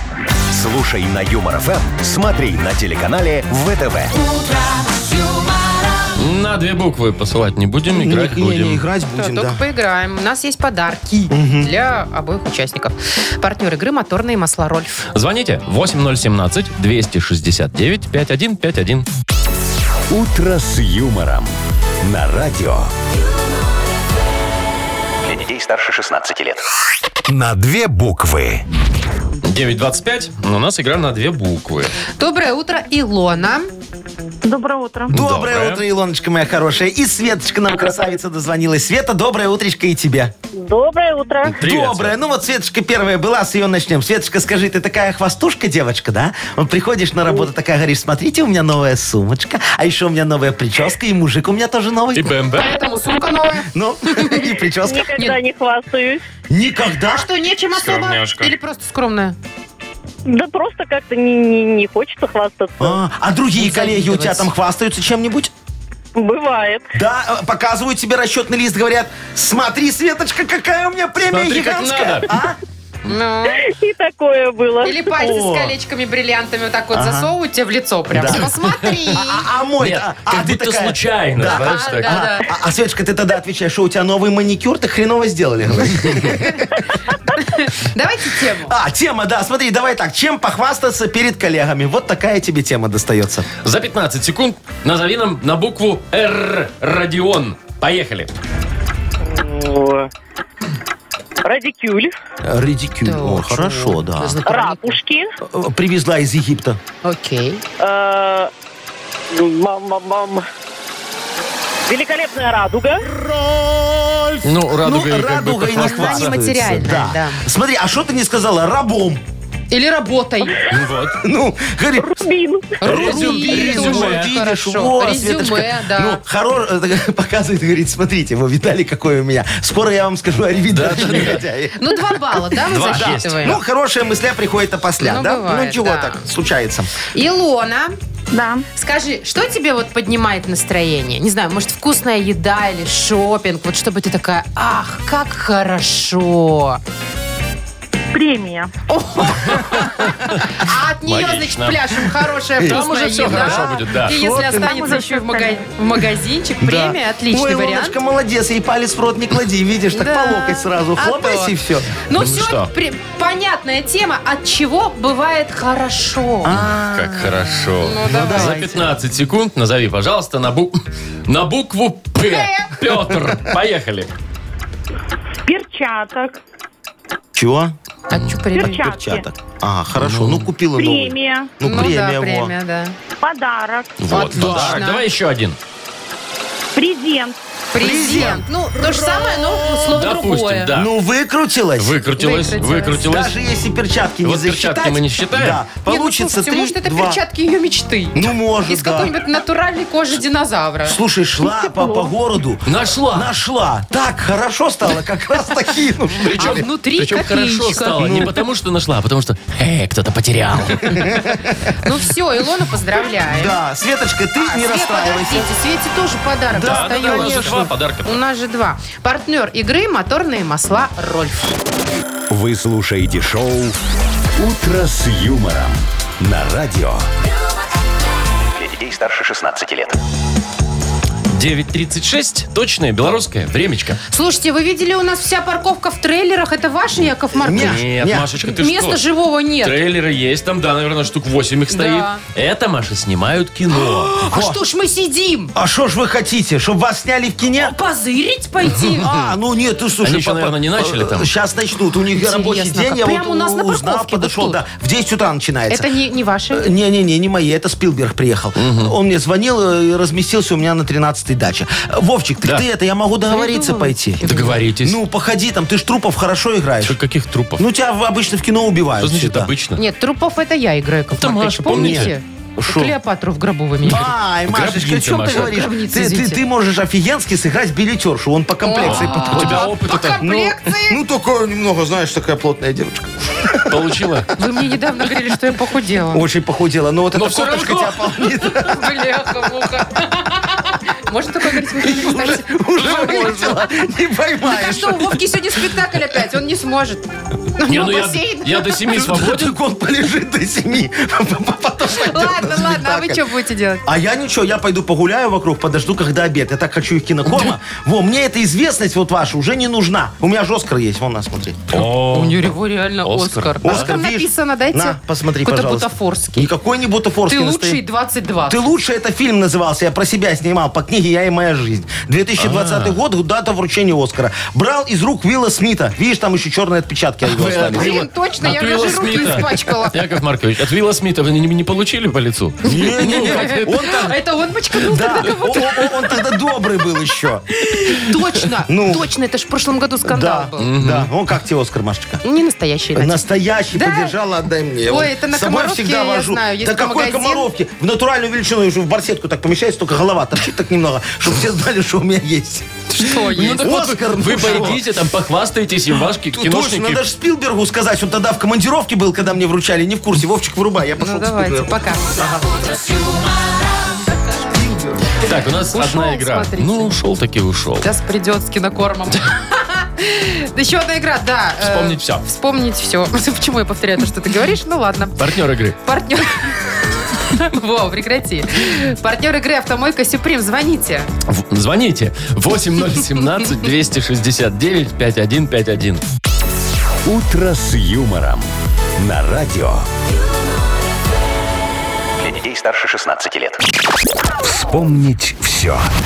Слушай на Юмор ФМ, смотри на телеканале ВТВ. На две буквы посылать не будем, играть не, не, не, будем. играть Да, будем, только да. А поиграем. У нас есть подарки для обоих участников. Партнер игры «Моторные масла Рольф». Звоните 8017-269-5151. «Утро с юмором» на радио. Для детей старше 16 лет. На две буквы. 9.25. У нас игра на две буквы. Доброе утро, Илона. Доброе утро. Доброе, Доброе. утро, Илоночка моя хорошая. И Светочка нам красавица дозвонилась. Света, доброе утречко и тебе. Доброе утро. Привет, доброе. Свет. Ну вот Светочка первая была, с ее начнем. Светочка, скажи, ты такая хвостушка девочка, да? Вот приходишь на работу, такая говоришь, смотрите, у меня новая сумочка, а еще у меня новая прическа, и мужик у меня тоже новый. И БМВ. Поэтому сумка новая. Ну, и прическа. Никогда не хвастаюсь. Никогда. Что, нечем особо? Скромняшка. Или просто скромная? Да просто как-то не, не, не хочется хвастаться. А, а другие Не коллеги у тебя завидовать. там хвастаются чем-нибудь? Бывает. Да, э, показывают тебе расчетный лист, говорят, смотри, Светочка, какая у меня премия Смотри, как гигантская. надо. А? Ну. И такое было. Или пальцы О. с колечками, бриллиантами вот так вот засовывают тебе в лицо прям. Посмотри. А, а мой, Нет, а, а как ты будто такая, случайно. Да. знаешь, А, так. да. А, а, а, Светочка, ты тогда отвечаешь, что у тебя новый маникюр, ты хреново сделали. Давайте тему. А, тема, да, смотри, давай так, чем похвастаться перед коллегами? Вот такая тебе тема достается. За 15 секунд назови нам на букву Р. Родион. Поехали. э, О. Радикюль, Редикюль. Да, О, чего? хорошо, да. Знакомый. ракушки, Э, Привезла из Египта. Окей. э, ну, мам-мам-мам. Великолепная радуга. Рудольф. Ну, радугой как бы не похвастаться. хвастается. Она нематериальная, да. Смотри, а что ты не сказала? Рабом. Или работай. Ну Вот. Ну, говори, Рубин. Резюме, Резюме, резюме, тоже видишь, хорошо. вот, Резюме, Светочка. Ну, да. хоро... э, показывает, говорит, смотрите, вы видали, какое у меня. Скоро я вам скажу, аревидерчи, негодяи. Ну, два балла, да, мы Два. Ну, засчитываем? хорошая мысля приходит опосля, Ну, да? бывает, ну, ничего да. так, случается. Илона, Да. скажи, что тебе вот поднимает настроение? Не знаю, может, вкусная еда или шопинг? Вот чтобы ты такая, ах, как хорошо. Премия. А от нее, значит, Логично. пляшем хорошая Там вкусная уже всё еда. хорошо будет, да. И если останется уже еще и в, всё мага- в магазинчик, премия, отличный Ой, вариант. Илоночка, молодец, и палец в рот не клади, видишь, так Да. по локоть сразу А хлопайся то. и все. Ну, Ну все, что? при- понятная тема, от чего бывает хорошо. А. Как хорошо. Ну, За давайте. 15 секунд назови, пожалуйста, на, бу- на букву П. Петр, поехали. Перчаток. Чего? А чё премия? Перчатки. Чаток. А, хорошо, ну, купила новый. Премия. Ну, Ну премия, да, во. премия, да. Подарок. Вот, Отлично. подарок. Давай еще один. Презент. Презент. Ну, то же самое, но слово Допустим, другое. да. Ну, выкрутилась. Выкрутилась, выкрутилась. Даже если перчатки не Вот перчатки засчитать. мы не считаем? Да, Не, ну, получится слушайте, три, может, это два. перчатки ее мечты. Ну, может, Из да. какой-нибудь натуральной кожи динозавра. А Слушай, шла по, по городу. Нашла. Нашла. Так хорошо стало, как раз такие Ну, нужны. А внутри Причем хорошо копеечка. стало. Не потому, что нашла, а потому, что э, кто-то потерял. Ну все, Илона поздравляем. Да, Светочка, ты не Свет, расстраивайся. подождите, Свете тоже подарок Да, А, ну да, да, у нас же остается. два подарка. У нас же два. Партнер игры «Моторные масла Рольф». Вы слушаете шоу «Утро с юмором» на радио. Для детей старше 16 лет. 9.36, точное белорусское времечко. Слушайте, вы видели, у нас вся парковка в трейлерах. Это ваша, Яков Нет, Маркович? Нет, нет. Машечка, ты Места что? живого нет. Трейлеры есть, там, да, наверное, штук 8 их стоит. Да. Это, Маша, снимают кино. А что ж мы сидим? А что ж вы хотите, чтобы вас сняли в кино? Позырить пойти? А, ну нет, ты слушай, Они еще, наверное, не начали там? Сейчас начнут, у них Интересно, рабочий день, я как прямо вот у нас на узнал, парковке вот подошел, тут. да, в 10 утра начинается. Это не, не Э, ваши? Не-не-не, не мои, это Спилберг приехал. Он мне звонил э, и разместился у меня на 13-й даче. Э, Вовчик, так Да. ты это, я могу договориться Придумайте. пойти? Договоритесь. Ну, походи там, ты ж трупов хорошо играешь. Что, каких трупов? Ну, тебя в- обычно в кино убивают. Что значит всегда. обычно? Нет, трупов это я играю, Яков Это Маркович. Маша, Помните? Шо? Клеопатру в гробу вы меня. Ай, Машечка, о Гробница, чем ты Маша. говоришь? Гробница, Ты, ты, извините. ты можешь офигенски сыграть билетершу. Он по комплекции А. У подходит. тебя опыта так Ну, такое немного, знаешь, такая плотная девочка. получила? Вы мне недавно говорили, что я похудела. Очень похудела. Но вот Но эта всё кофточка равно. тебя полнит. Бляха-муха. Можно такое говорить? Вы не знаете? Уже можно. Не Так поймаешь. что, у Вовки сегодня спектакль опять, он не сможет. Не, Ну, ну я, бассейн. я до 7 свободен. Так он полежит до семи. Потом пойдет Ладно, на ладно, а вы спектакль. что будете делать? А я ничего, я пойду погуляю вокруг, подожду, когда обед. Я так хочу их кинокорма. Во, мне эта известность вот ваша уже не нужна. У меня же Оскар есть, вон на, смотри. О, него реально Оскар. А что там видишь? написано, дайте? На, посмотри, Какой-то пожалуйста. бутафорский. Никакой не бутафорский. Ты настоящий. лучший 22. Ты лучше, это фильм назывался, я про себя снимал, по книге «Я и моя жизнь». 2020 А. год, дата вручения Оскара. Брал из рук Уилла Смита. Видишь, там еще черные отпечатки от него Блин, остались. Блин, точно, от я Уилла даже руки Смита. испачкала. Яков Маркович, от Вилла Смита вы не, не получили по лицу? Ну, Не-не-не, Э, ну, он там... А Это он почканул Да, тогда кого-то. о- о- он тогда добрый был еще. Точно, Ну. точно, это ж в прошлом году скандал Да, был. Ну, да. Он как тебе, Оскар, Машечка? Не настоящий, Надя. Настоящий Да. подержала, отдай мне. Ой, Вот это на с собой Комаровке, всегда я вожу. знаю, есть да какой магазин. комаровки? В натуральную величину я уже в барсетку так помещается, только голова торчит так немного, чтобы все знали, что у меня есть. Что Ну, так вот вы- Оскар, ну вы что? пойдите, там похвастаетесь, им ваши Точно, киношники надо же Спилбергу сказать. Он тогда в командировке был, когда мне вручали. Не в курсе. Вовчик, вырубай. Я пошел Ну к давайте, Спилбергу. пока. Так, у нас Ушел, одна игра. смотрите. Ну, ушел таки ушел. Сейчас придет с кинокормом. Да Еще одна игра, да. э, Вспомнить всё. Вспомнить все. Почему я повторяю то, что ты говоришь? Ну ладно. Партнер игры. Партнер... Во, прекрати. Партнер игры «Автомойка Сюприм». Звоните. В- Звоните 8017-269-5151. «Утро с юмором» на радио. Для детей старше 16 лет. Вспомнить все.